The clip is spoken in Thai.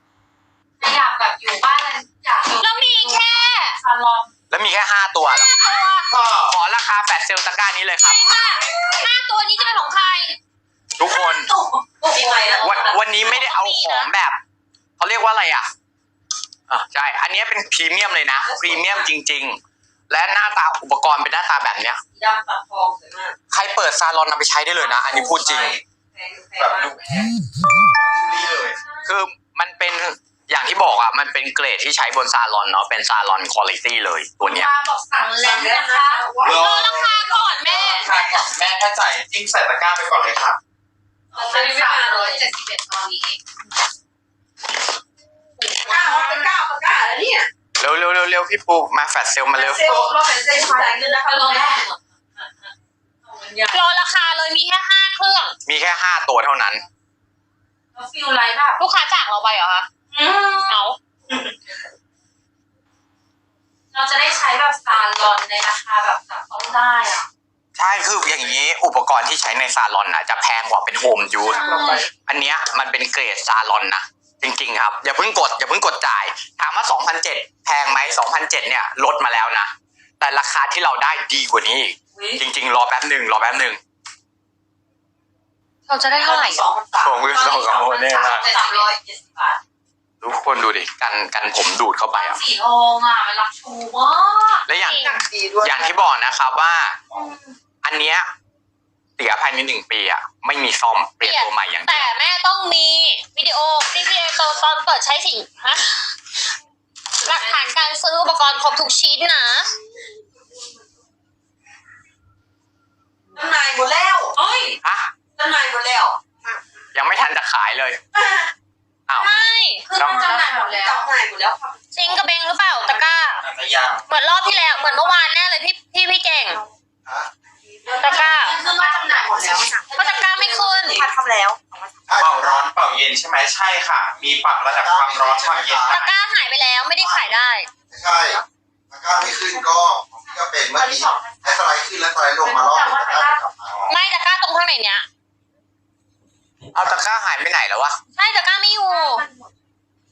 อยากแบบอยู่บ้านอยากแล้วมีแค่ซาลอนแล้วมีแค่ห้าตัวพอาคาแฟลชเซลตะกร้านี้เลยครับ ห้าตัวนี้จะเป็นของใครทุกคนตุ๊กปีใหม่แล้ววันวันนี้ไม่ได้เอาของแบบเขาเรียกว่าอะไรอะอะใช่ อันนี้เป็นพรีเมียมเลยนะพรีเมียมจริง ๆ และหน้าตาอุปกรณ์เป็นหน้าตาแบบเนี้ยดำปักทองสวยมากใครเปิดซาลอนเอาไปใช้ได้เลยนะ อันนี้พูดจริง แพงแพแบบงดูมากแพงนี่เลย คือมันเป็นอย่างที่บอกอะ มันเป็นเกรดที่ใช้บนซาลอนเนาะเป็นซาลอนคุณภาพเลยตัวเนี้ย มาบอกสั่ง แล้วนะคะรรออราคาก่อนแม่ใช่ครับแม่แค่จ่ายจิ้มใส่ตะกร้าไปก่อนเลยค่ะพันสามร้อยเจ็ดสิบเอ็ดตอนนี้เก้าเป็นเก้าเป็นเก้าแล้วเนี่ยเร็วเร็วเร็วเร็วพี่ปูมาแฟลชเซลมาเร็วเซลล์เราเป็นเซลล์จ่ายเงินนะคะลเรางแม่แรกรอราคาเลยมีแค่ห้าเครื่อง มีแค่ห้าตัวเท่านั้นแล้วฟิลไลท์แบบลูกค้าจากเราไปเหรอคะอืมเอาเราจะได้ใช้แบบซาลอนในราคาแบบจับต้องได้อะใช่คืออย่างนี้อุปกรณ์ที่ใช้ในซาลอนน่ะจะแพงกว่าเป็นโฮมยูสอันเนี้ยมันเป็นเกรดซาลอนนะจริงๆครับ อย่าเพิ่งกดอย่าเพิ่งกดจ่าย ถามว่า 2,007 แพงไหม2,007 เนี่ยลดมาแล้วนะ แต่ราคาที่เราได้ดีกว่านี้อีกจริง ๆ รอแป๊บหนึ่งรอแป๊บหนึ่งเราจะได้เท่าไหร่สองพันสามผมมือสองกับโมเนี่ยมากสามร้อยเจ็ดสิบบาท ทุกคนดูดิกันกันผมดูดเข้าไปอะสีทองอะมันรักชูมากและอย่างดีด้วยอย่างที่บอกนะครับว่า อันเนี้ยเสียภายในหนึ่งปีอะไม่มีซ่อมเปลี่ยนตัวใหม่อย่างเดีแต่ยวแม่ต้องมีวิดีโอที่พี่ตอนตอนเปิดใช้สินฮะหลักฐานการซื้ออุปกรณ์ครบทุกชิ้นนะจำหน่ายหมดแล้วเฮ้ยฮะจำหน่ายหมดแล้ว ยังไม่ทันจะขายเลย อ้าวไม่ คือมันจำหน่ายหมดแล้วจำหน่ายหมดแล้วค่ะซิงกระเบงหรือเปล่าตะกร้า อาจจะยังเหมือนรอบที่แล้ว เหมือนเมื่อวานแน่เลยพี่พี่พี่เก่งตะกร้า คือมันจำหน่ายหมดแล้วเพราะตะกร้าไม่ขึ้น พัดทำแล้ว เป่าร้อนเป่าเย็นใช่ไหมใช่ค่ะ มีปรับระดับความร้อนความเย็นตะกร้าหายไปแล้วไม่ได้ขายได้ใช่ตะกร้าไม่ขึ้นก็ของพี่ก็เป็นเมื่อกี้ให้สไลด์ขึ้นแล้วสไลด์ลงมารอบหนึงตะกร้าจะกลับมาไม่ตะกร้าตรงข้างไหนเนี้ย เอาตะกร้าหายไปไหนแล้ววะ ใช่ตะกร้าไม่อยู่